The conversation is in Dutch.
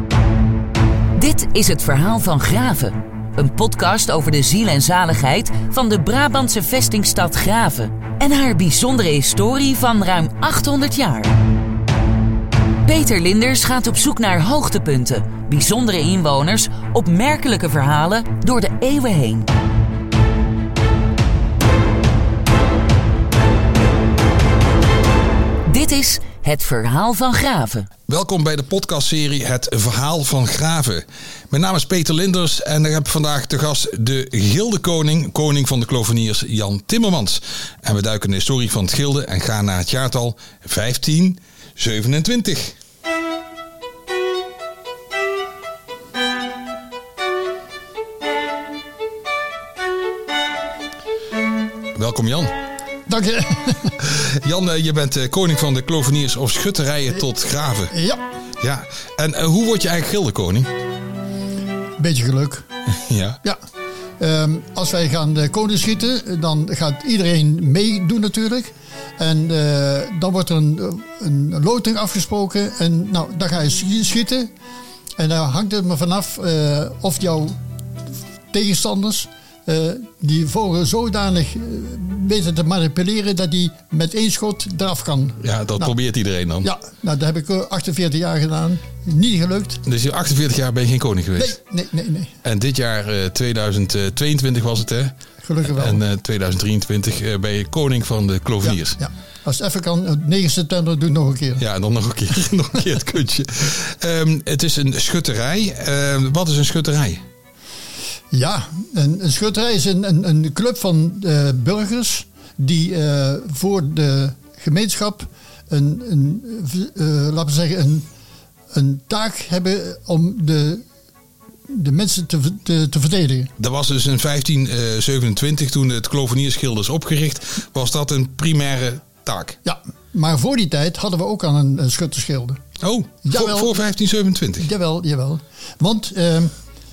Dit is het verhaal van Graven. Een podcast over de ziel en zaligheid van de Brabantse vestingstad Graven. En haar bijzondere historie van ruim 800 jaar. Peter Linders gaat op zoek naar hoogtepunten, bijzondere inwoners, opmerkelijke verhalen door de eeuwen heen. Dit is het verhaal van Graven. Welkom bij de podcastserie Het Verhaal van Graven. Mijn naam is Peter Linders en ik heb vandaag te gast de Gildekoning, koning van de kloveniers Jan Timmermans. En we duiken in de historie van het gilde en gaan naar het jaartal 1527. Welkom Jan. Dank je. Jan, eh, je bent eh, koning van de kloveniers of schutterijen tot graven. Ja, Ja, en eh, hoe word je eigenlijk gildekoning? beetje geluk. Ja. Ja. Ehm, als wij gaan de koning schieten, dan gaat iedereen meedoen natuurlijk. En eh, dan wordt er een, een loting afgesproken. En nou, dan ga je schi- schieten. En dan hangt het maar vanaf eh, of jouw tegenstanders... eh, die vogel zodanig eh, weten te manipuleren... dat die met één schot eraf kan. Ja, dat Nou. probeert iedereen dan. Ja, nou, dat heb ik eh, 48 jaar gedaan. Niet gelukt. Dus je 48 jaar ben je geen koning geweest. Nee, nee, nee, nee. En dit jaar, eh, 2022 was het hè? Gelukkig wel. En eh, 2023 eh, ben je koning van de ja, kloveniers. Ja. ja. Als het even kan, op 9 september doe ik nog een keer. en dan nog een keer, nog een keer het kuntje. Ehm, het is een schutterij. Ehm, wat is een schutterij? Ja, een, een schutterij is een, een, een club van eh, burgers die eh, voor de gemeenschap een, een eh, laten we zeggen, een, een taak hebben om de, de mensen te, te, te verdedigen. Dat was dus in 1527 toen het kloveniersgilde is opgericht. Was dat een primaire taak? Ja, maar voor die tijd hadden we ook al een, een. Oh, voor, Jawel. voor 1527. Jawel, jawel. Want ehm,